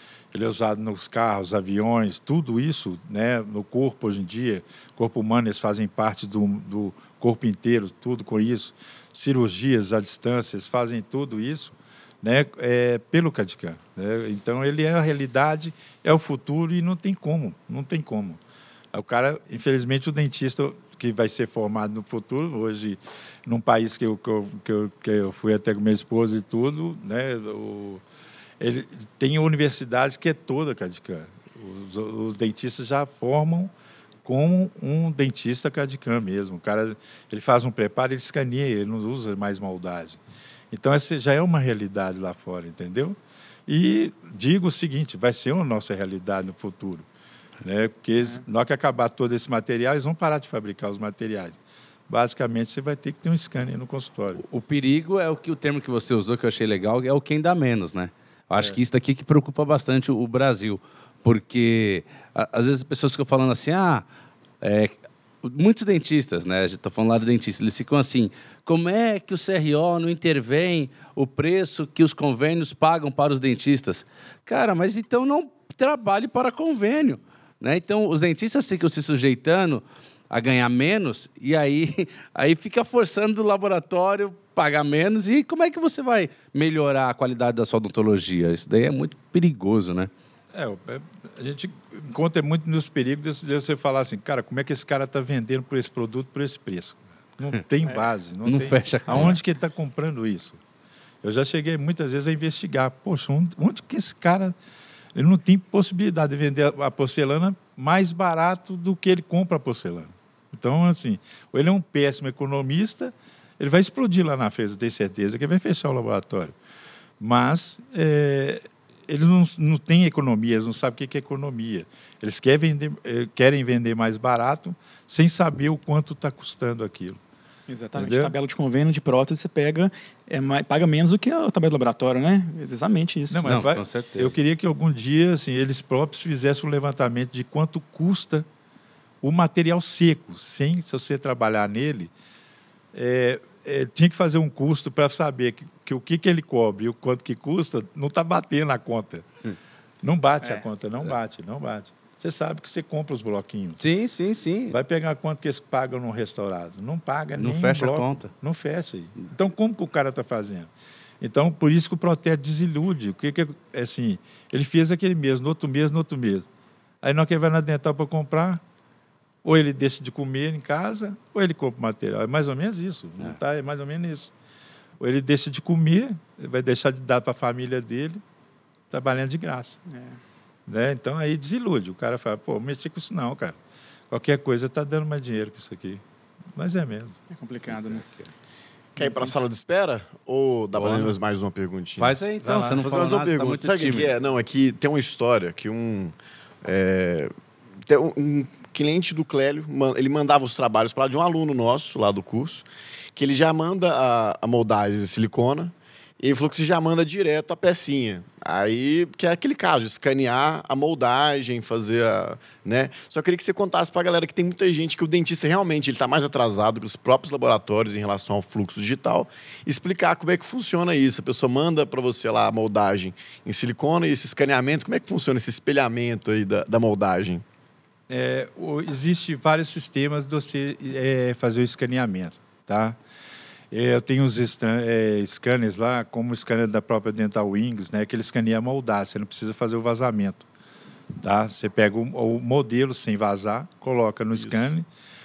Ele é usado nos carros, aviões, tudo isso, né, no corpo hoje em dia. Corpo humano, eles fazem parte do, do corpo inteiro, tudo com isso. Cirurgias à distância, eles fazem tudo isso né, é, pelo CAD-CAM. Né? Então, ele é a realidade, é o futuro e não tem como, não tem como. O cara, infelizmente, o dentista que vai ser formado no futuro. Hoje, num país que eu, que eu, que eu, que eu fui até com minha esposa e tudo, né, o, ele tem universidades que é toda CADCAM. Os, os dentistas já formam como um dentista CADCAM mesmo. O cara ele faz um preparo, ele escaneia, ele não usa mais moldagem. Então, essa já é uma realidade lá fora, entendeu? E digo o seguinte, vai ser uma nossa realidade no futuro. Né? Porque eles, na hora que acabar todos esses materiais, vão parar de fabricar os materiais. Basicamente, você vai ter que ter um scanner no consultório. O, o perigo é o que o termo que você usou, que eu achei legal, é o quem dá menos, né? Acho é. que isso daqui que preocupa bastante o Brasil, porque às vezes as pessoas ficam falando assim, ah, é, muitos dentistas, né? Estou falando lá de dentista, eles ficam assim: como é que o CRO não intervém o preço que os convênios pagam para os dentistas? Cara, mas então não trabalhe para convênio. Né? Então, os dentistas ficam se sujeitando a ganhar menos e aí, aí fica forçando o laboratório pagar menos. E como é que você vai melhorar a qualidade da sua odontologia? Isso daí é muito perigoso, né? É, é a gente encontra muito nos perigos de você falar assim, cara, como é que esse cara está vendendo por esse produto por esse preço? Não tem base. Não, não tem... fecha. Aonde que ele está comprando isso? Eu já cheguei muitas vezes a investigar. Poxa, onde que esse cara ele não tem possibilidade de vender a porcelana mais barato do que ele compra a porcelana. Então, assim, ou ele é um péssimo economista, ele vai explodir lá na feira, eu tenho certeza que vai fechar o laboratório. Mas é, eles não, não têm economia, eles não sabem o que é economia. Eles querem vender, eh, querem vender mais barato sem saber o quanto está custando aquilo. Exatamente. Entendeu? Tabela de convênio de prótese você pega, é, mais, paga menos do que a tabela do laboratório, né? Exatamente isso. Não, mas Não, vai, com certeza. Eu queria que algum dia assim, eles próprios fizessem um levantamento de quanto custa o material seco, sem se você trabalhar nele. É, é, tinha que fazer um custo para saber que, que, o que, que ele cobre e o quanto que custa, não está batendo a conta. Hum. Não bate é. a conta, não bate, não bate. Você sabe que você compra os bloquinhos. Sim, sim, sim. Vai pegar quanto que eles pagam no restaurado? Não paga Não fecha bloco. a conta. Não fecha. Então, como que o cara está fazendo? Então, por isso que o Protet desilude. O que, que é assim? Ele fez aquele mês, no outro mês, no outro mês. Aí, não que vai na dental para comprar, ou ele deixa de comer em casa, ou ele compra material. É mais ou menos isso. Não é. Tá? é mais ou menos isso. Ou ele deixa de comer, vai deixar de dar para a família dele, trabalhando de graça. É. Né? Então aí desilude. O cara fala, pô, mexer com isso não, cara. Qualquer coisa está dando mais dinheiro que isso aqui. Mas é mesmo. É complicado, né? Quer ir para a sala de espera? Ou dá para mais uma perguntinha? Faz aí então, você não Faz mais uma nada, tá pergunta. Tá Sabe o que é? Não, aqui é tem uma história que um, é, tem um cliente do Clélio, ele mandava os trabalhos para de um aluno nosso lá do curso, que ele já manda a, a moldagem de silicona, e ele falou que você já manda direto a pecinha. Aí, que é aquele caso, escanear a moldagem, fazer a. Né? Só queria que você contasse para a galera que tem muita gente que o dentista realmente está mais atrasado que os próprios laboratórios em relação ao fluxo digital. Explicar como é que funciona isso. A pessoa manda para você lá a moldagem em silicone e esse escaneamento, como é que funciona esse espelhamento aí da, da moldagem? É, Existem vários sistemas de você é, fazer o escaneamento, tá? É, eu tenho uns é, scanners lá, como o scanner da própria Dental Wings, né, que ele escaneia moldar, você não precisa fazer o vazamento. Tá? Você pega o, o modelo sem vazar, coloca no Isso. scanner,